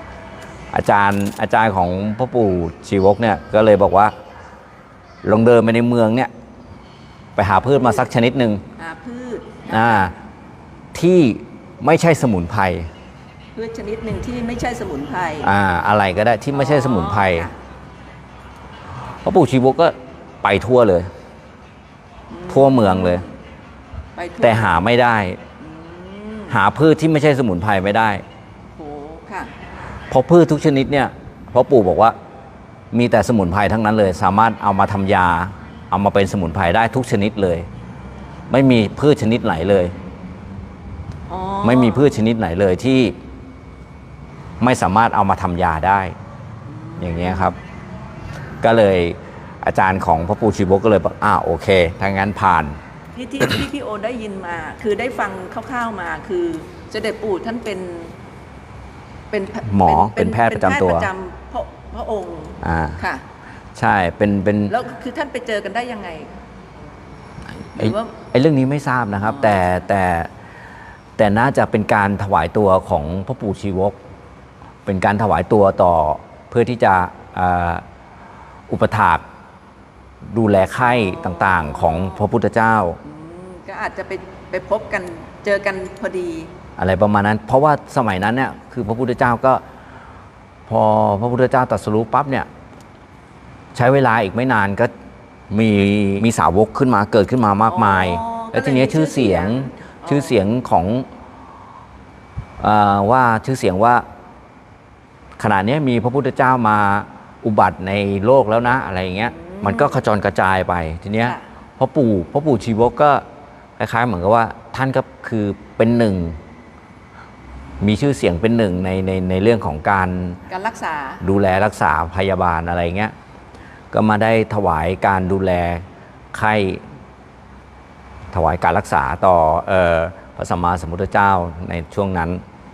อาจารย์อาจารย์ของพ่อปู่ชีวกเนี่ยก็เลยบอกว่า ลองเดินไปในเมืองเนี่ย ไปหาพืชมาสักชนิดหนึ่งหาพืชอ่าที่ไม่ใช่สมุนไพร พืชชนิดหนึ่งที่ไม่ใช่สมุนไพร อ่าอะไรก็ได้ที่ไม่ใช่สมุนไพรอ๋อค่ะพ่อปู่ชีวกก็ไปทั่วเลย ทั่วเมืองเลย ไปทั่วแต่หาไม่ได้ อืมหาพืชที่ไม่ใช่สมุนไพรไม่ได้ โหค่ะ เพราะพืชทุกชนิดเนี่ยพ่อปู่บอกว่ามีแต่สมุนไพรทั้งนั้นเลย สามารถเอามาทำยา เอามาเป็นสมุนไพรได้ทุกชนิดเลย ไม่มีพืชชนิดไหนเลย อ๋อไม่มีพืชชนิดไหนเลยที่ ไม่สามารถเอามาทำยาได้ อย่างเงี้ยครับ ก็เลยอาจารย์ของพ่อปู่ชีวกก็เลยบอกอ่าโอเคถ้างั้นผ่าน ที่ที่ที่พี่โอได้ยินมา คือได้ฟังคร่าวๆมา คือเสด็จปู่ท่านเป็น เป็นแพหมอเป็นแพทย์ประจำตัวเป็นแพทย์ประจำพระพระองค์อ่าค่ะ ใช่เป็นเป็นแล้วคือท่านไปเจอกันได้ยังไงหไอ้รือว่าไอ้เรื่องนี้ไม่ทราบนะครับอ๋อแต่แต่แต่น่าจะเป็นการถวายตัวของพระปู่ชีวก เป็นการถวายตัวต่อเพื่อที่จะอ่าอุปถาก ดูแลไข้ต่างๆ ของพระพุทธเจ้าอืมก็อาจจะไปไปพบกันเจอกันพอดี อะไรประมาณนั้น เพราะว่าสมัยนั้นเนี่ยคือพระพุทธเจ้าก็ พอพระพุทธเจ้าตรัสรู้ปั๊บเนี่ยใช้เวลาอีกไม่นานก็มีมีสาวกขึ้นมาเกิดขึ้นมามากมาย อ๋อแล้วทีเนี้ยก็เลยมีชื่อเสียง ชื่ชื่ออเสีเสียยงงของเออว่าชื่อเสียงว่าขณะเนี้ยมีพระพุทธเจ้ามาอุบัติในโลกแล้วนะอะไรอย่างเงี้ย มันก็ขจรกระจายไปทีเนี้ยค่ะ พ่อปู่พ่อปู่ชีวกก็คล้ายๆเหมือนกับว่าท่านก็คือเป็นหนึ่ง มีชื่อเสียงเป็นหนึ่งในในในเรื่องของการ การรักษา ดูแลรักษาพยาบาลอะไรเงี้ย ก็มาได้ถวายการดูแลไข้ ถวายการรักษาต่อเออพระสัมมาสัมพุทธเจ้าในช่วงนั้น